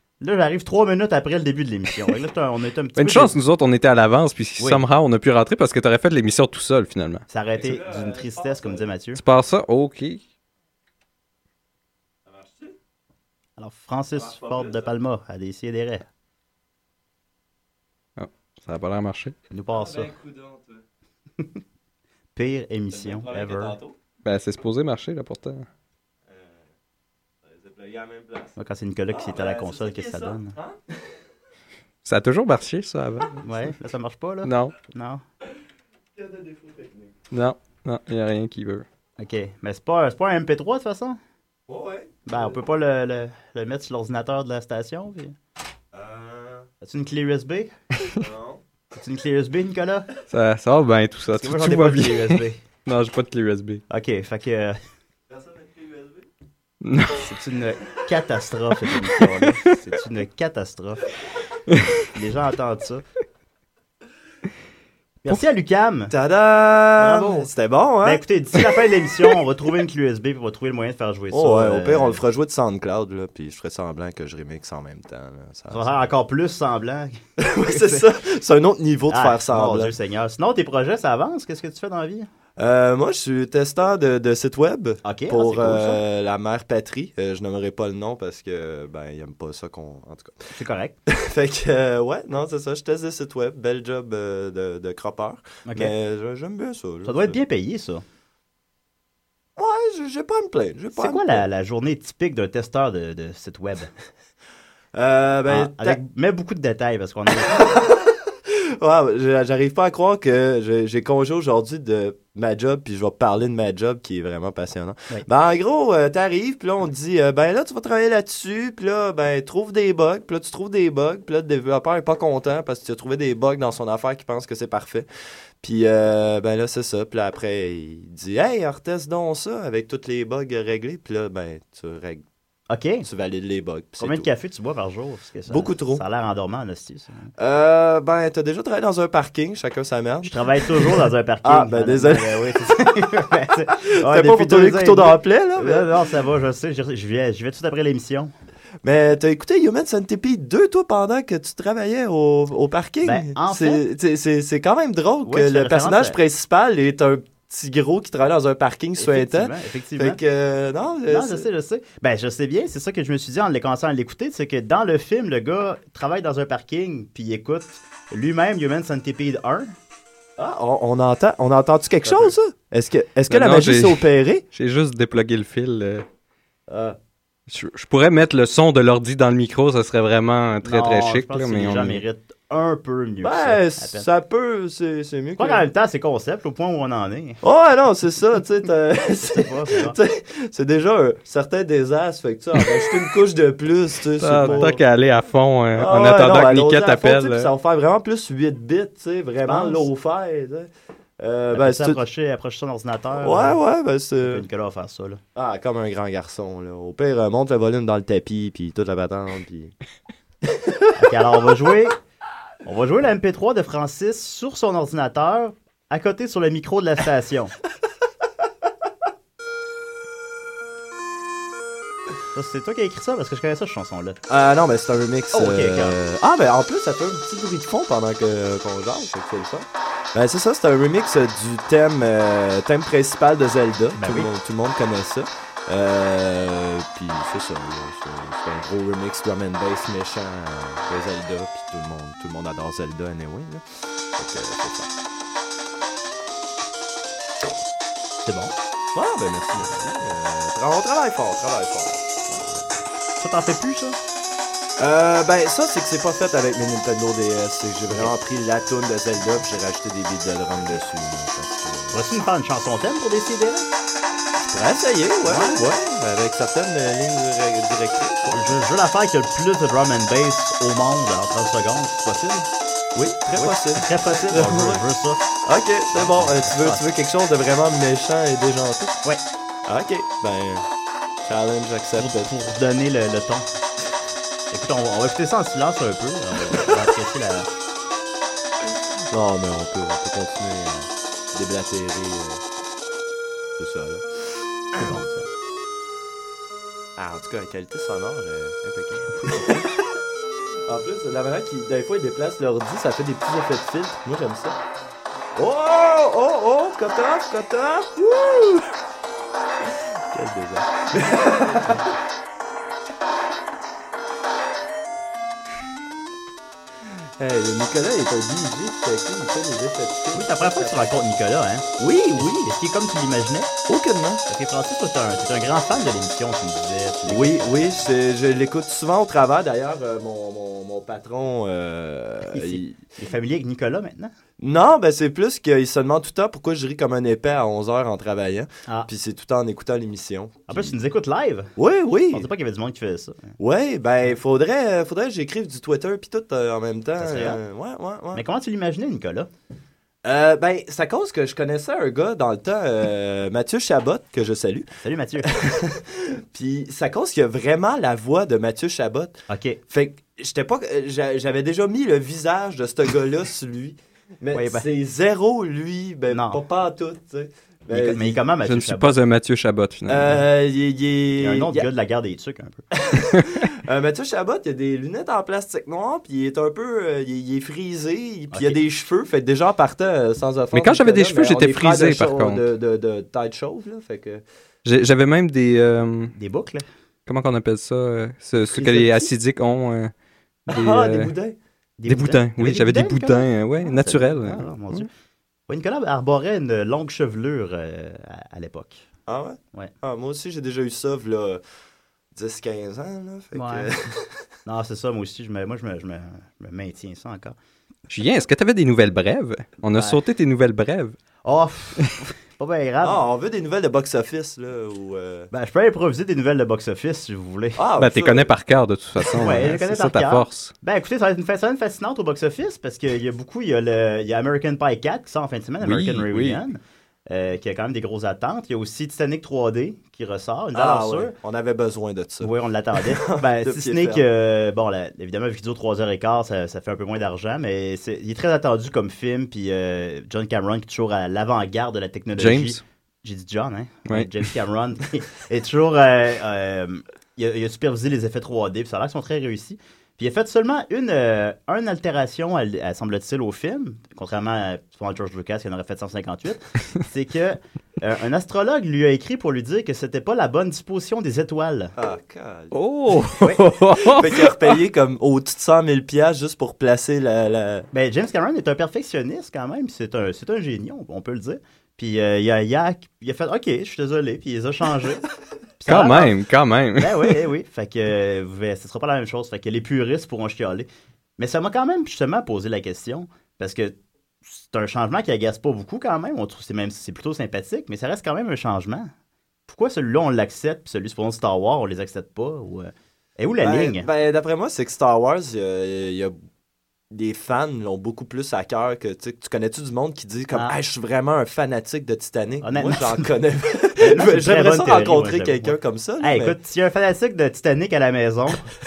Là, j'arrive trois minutes après le début de l'émission. Fait que Là, j'étais un- on était un petit Une peu chance, nous autres, on était à l'avance, puis Oui. somehow, on a pu rentrer parce que t'aurais fait l'émission tout seul, finalement. Ça aurait été d'une tristesse, comme disait Mathieu. Tu pars ça? OK. Alors, Francis Ford de Palma, à des sidérés. Ah, ça n'a pas l'air de marcher. Nous part ça. Pire émission ever. Ben, c'est supposé marcher, là, pourtant. Moi, quand Ah, c'est Nicolas qui est à la console, qu'est-ce que ça donne? Ça a toujours marché, ça, avant. Ouais, là, ça marche pas, là? Non. Non. Non, non, il n'y a rien qui veut. OK, mais c'est pas, c'est pas un MP3, de toute façon? Ouais, Ben, on peut pas le, le- le mettre sur l'ordinateur de la station, puis... As-tu une clé USB? Non. As-tu une clé USB, Nicolas? Ça, ça va bien, tout ça. Parce que Tout, moi, j'en tout ai va pas de clé bien. USB. non, j'ai pas de clé USB. OK, fait que... euh, Non. C'est une catastrophe, cette émission-là. C'est une catastrophe. Les gens entendent ça. Merci à Lucam. Tada! C'était bon, hein? Ben, écoutez, d'ici la fin de l'émission, on va trouver une clé USB puis on va trouver le moyen de faire jouer Oh, ça. ouais, euh, au pire, on le fera jouer de SoundCloud, là, puis je ferai semblant que je remixe en même temps. là. Ça- Ça va faire encore plus semblant. Ouais, c'est ça. C'est un autre niveau de Ah, faire semblant. Mon Dieu Seigneur. Sinon, tes projets, ça avance. Qu'est-ce que tu fais dans la vie? Euh, moi, je suis testeur de, de site web ah, c'est pour cool, ça. euh, la mère patrie. Euh, je nommerai pas le nom parce que ben ils aiment pas ça qu'on. En tout cas. C'est correct. fait que euh, ouais, non, c'est ça. Je teste des sites web. Bel job euh, de, de croppeur. Ok. Mais je- j'aime bien ça. Ça doit être bien payé, ça. Ouais, j'ai- j'ai pas à me plaindre. j'ai pas à C'est me quoi plaindre. la, la journée typique d'un testeur de, de site web? Euh, ben, Ah, avec, mets beaucoup de détails parce qu'on est. Ouais, Ah, je- j'arrive pas à croire que je- j'ai congé aujourd'hui de ma job, puis je vais parler de ma job qui est vraiment passionnant. Oui. Ben, en gros, euh, t'arrives, puis là, on te dit, euh, ben là, tu vas travailler là-dessus, puis là, ben, trouve des bugs, puis là, tu trouves des bugs, puis là, le développeur est pas content parce que tu as trouvé des bugs dans son affaire qui pense que c'est parfait. Puis, euh, ben là, c'est ça. Puis là, après, il dit, hey, reteste donc ça avec tous les bugs réglés, puis là, ben, tu règles. OK. Tu valides les bugs. puis c'est Combien de tout. café tu bois par jour? Parce que ça- Beaucoup trop. Ça a l'air endormant, en hostie, ça. Euh, ben, t'as déjà travaillé dans un parking, chacun sa merde. Je travaille toujours dans un parking. Ah, ben, madame. désolé. Ben oui, c'est ça. Ben, c'est- pas pour depuis deux tourner le ans couteau et demi. dans la plaie, là, mais- Non, non, ça va, je sais. Je, je vais, je vais tout après l'émission. Mais t'as écouté Human Centipede 2, toi, pendant que tu travaillais au, au parking. Ben, en C'est- c'est- C'est c'est quand même drôle Ouais, tu que fais le référence personnage à- principal est un petit gros qui travaille dans un parking souhaitant. Effectivement, effectivement. Fait que, euh, non, euh, Non, je c'est- sais, je sais. Ben, je sais bien, c'est ça que je me suis dit en le commençant à l'écouter, c'est que dans le film, le gars travaille dans un parking, puis il écoute lui-même Human Centipede 1. Ah, on, on entend, on entend-tu quelque Ça peut. chose, ça? Est-ce que, est que Ben Non, la non, magie j'ai- s'est opérée? J'ai juste déplogué le fil. euh. Je, je pourrais mettre le son de l'ordi dans le micro, ça serait vraiment très Non, très je chic. pense là, que mais les on gens est- méritent un peu mieux. Ben, ça, à peine. ça peut, c'est c'est mieux que... Quoi qu'en même temps, c'est concept au point où on en est. Oh non, c'est ça, tu sais, t'as- c'est pas, c'est pas. tu sais, c'est déjà un certain désastre, fait que tu sais, en rajouter une couche de plus, tu sais, c'est Tant, pas- tant qu'à aller à fond euh, Ah en ouais, attendant non, que ben, l'autre Niquette à fond, tu sais, appelle. euh, puis Ça là. va faire vraiment plus 8 bits, tu sais, vraiment penses? low-fi. tu sais. Euh, Ben, ben, ben, c'est tout- approcher, approcher son ordinateur. Ouais, là. ouais, ben c'est. Nicolas va faire ça, là. Ah, comme un grand garçon, là. Au pire, euh, monte le volume dans le tapis, puis toute la patente, puis. Ok, alors on va jouer. On va jouer la MP3 de Francis sur son ordinateur, à côté sur le micro de la station. Ça, C'est toi qui as écrit ça parce que je connais ça, cette chanson-là. Ah non, mais c'est un remix. Oh, ok, euh, quand- Ah, ben en plus, ça fait un petit bruit de fond pendant que- qu'on jase, fait que c'est le fun. Ben c'est ça, c'est un remix euh, du thème, euh, thème principal de Zelda. tout, le Ben oui. monde, tout le monde connaît ça. Euh, puis c'est ça, là, c'est c'est un gros remix drum and bass méchant euh, de Zelda. Puis tout le monde, tout le monde adore Zelda anyway. Là. Fait que, euh, c'est ça. C'est bon. Ah, ben merci. merci. Euh, tra- on travaille fort, on travaille fort. Ça, t'en fais plus, ça? Euh, ben ça c'est que c'est pas fait avec mes Nintendo DS, c'est que j'ai vraiment pris la tune de Zelda puis j'ai rajouté des beats de drum dessus. là, parce Vas-tu nous faire une chanson thème pour décider? que... Ouais, ça y est, ouais, ouais, avec certaines euh, lignes dire- directrices. ouais. Je, je veux la faire qui a le plus de drum and bass au monde en 30 secondes, c'est possible? Oui, très Oui, possible. Très facile. Bon, je, veux, je veux ça. Ok, c'est bon. Euh, tu, veux, tu veux quelque chose de vraiment méchant et déjanté? Ouais. Ok, ben challenge Pour, accepted. pour donner le, le ton. Écoute, on, va- on va écouter ça en silence un peu. On va, on va apprécier la... Non mais on peut, on peut continuer hein. à déblatérer. euh, tout ça là. C'est bon, ça. Ah, en tout cas, la qualité sonore, euh, impeccable. En plus, la manière qui, des fois, il déplace l'ordi, ça fait des petits effets de filtre. Moi, j'aime ça. Oh, oh, oh, cut off, cut off, wouh! Quel désastre. hey, le Nicolas est un DJ qui fait qui, il fait des effets de filtre. Oui, c'est la première fois que tu rencontres Nicolas, hein? Oui, oui. Est-ce qu'il est comme tu l'imaginais? Aucunement. Ok, Francis, toi, t'es un, t'es un grand fan de l'émission, tu me disais. Tu l'écoutes. Oui, oui, c'est- je l'écoute souvent au travail. D'ailleurs, euh, mon, mon, mon patron. euh, il- Il est familier avec Nicolas maintenant? Non, ben c'est plus qu'il se demande tout le temps pourquoi je ris comme un épais à 11h en travaillant. Ah. Puis c'est tout en écoutant l'émission. En plus, tu nous écoutes live? Oui, oui. Je pensais pas qu'il y avait du monde qui faisait ça. Ouais, ben faudrait, euh, faudrait que j'écrive du Twitter puis tout euh, en même temps. Ça serait euh, hot. ouais, ouais, ouais. Mais comment tu l'imaginais, Nicolas? Euh, ben, c'est à cause que je connaissais un gars dans le temps, euh, Mathieu Chabot, que je salue. Salut Mathieu. Puis c'est à cause qu'il y a vraiment la voix de Mathieu Chabot. OK. Fait que j'étais pas, euh, j'a- j'avais déjà mis le visage de ce gars-là sur lui. Mais Oui, ben. c'est zéro lui, ben Non. pas pas en tout, tu sais. Ben, Mais il est- mais il est comment, Mathieu Je ne suis Chabot? pas un Mathieu Chabot, finalement. Euh, il, est- il est- Il y a un autre il gars de la guerre des trucs, un peu. Euh, Mathieu Chabot, il a des lunettes en plastique noir, puis il est un peu, euh, il, est- il est frisé, puis il a des cheveux, fait que déjà en partant euh, sans offense. Mais quand j'avais des Nicolas, mais cheveux, on j'étais est frères frisé, de cha- par contre. De, de, de tête chauve, là, fait que. J'ai- J'avais même des. euh, Des boucles? Comment qu'on appelle ça euh, Ce, ce que Des les outils? acidiques ont. euh, Ah, des euh, boudins. Des, boutins, oui. J'avais des boutins, euh, ouais, naturels. Ah, mon Mm-hmm. Dieu. Ouais, Nicolas arborait une longue chevelure euh, à, à l'époque. Ah ouais? Ouais. Ah, moi aussi, j'ai déjà eu ça, là, 10-15 ans, là, fait Ouais. que. non, c'est ça, moi aussi, je me, moi, je me, je me- je me maintiens ça encore. Julien, est-ce que tu avais des nouvelles brèves On a Ouais. sauté tes nouvelles brèves. Oh, pff, pas bien grave. Ah, on veut des nouvelles de box-office, là, ou. euh, Ben, je peux improviser des nouvelles de box-office si vous voulez. Ah, ben, tu ça- connais par cœur, de toute façon. euh, Ouais, hein, je les connais c'est ça par ta cœur. force. Ben écoutez, ça va être une fa- semaine fascinante au box-office parce qu'il y a beaucoup, il y a, le, il y a American Pie 4 qui sort en fin de semaine, Oui, American oui. Reunion, euh, qui a quand même des grosses attentes. Il y a aussi Titanic 3D qui ressort, une valeur Ah, sûre. ouais. On avait besoin de ça. Oui, on l'attendait. ben, De si pied ce n'est ferme. que, euh, bon, la- évidemment, vu qu'il dure 3h15, ça, ça fait un peu moins d'argent, mais c'est- il est très attendu comme film. Puis euh, John Cameron, qui est toujours à l'avant-garde de la technologie. James. J'ai dit John, hein? Ouais. James Cameron est toujours. euh, euh, il, a, il a supervisé les effets 3D, puis ça a l'air qu'ils sont très réussis. Puis il a fait seulement une, euh, une altération, à l- à, semble-t-il, au film, contrairement à souvent George Lucas qui en aurait fait 158. c'est que euh, un astrologue lui a écrit pour lui dire que c'était pas la bonne disposition des étoiles. Ah, calme. Oh! Fait qu'il a repayé comme au-dessus de 100 000 piastres juste pour placer la. la... Ben, James Cameron est un perfectionniste quand même. C'est un, c'est un génie, on, on peut le dire. Puis euh, il, a, il, a, il a fait OK, je suis désolé, puis il les a changés. Puis ça a Quand l'air- même, quand même. Ben oui, eh oui. Fait que euh, ben, ce sera pas la même chose. Fait que les puristes pourront chialer. Mais ça m'a quand même justement posé la question parce que c'est un changement qui agace pas beaucoup quand même. On trouve c'est même c'est plutôt sympathique, mais ça reste quand même un changement. Pourquoi celui-là on l'accepte, puis celui sur Star Wars on les accepte pas ou euh, Et où la Ben- ligne Ben, d'après moi, c'est que Star Wars, il y a- il y a. Les fans l'ont beaucoup plus à cœur que tu sais, tu connais-tu du monde qui dit comme Ah. Hey, je suis vraiment un fanatique de Titanic. Moi Honnêtement, j'en c'est- connais. Honnêtement, c'est une très Ah, J'aimerais ça bonne théorie, rencontrer moi, j'avoue. quelqu'un comme ça. là, Hey, mais écoute, s'il y a un fanatique de Titanic à la maison,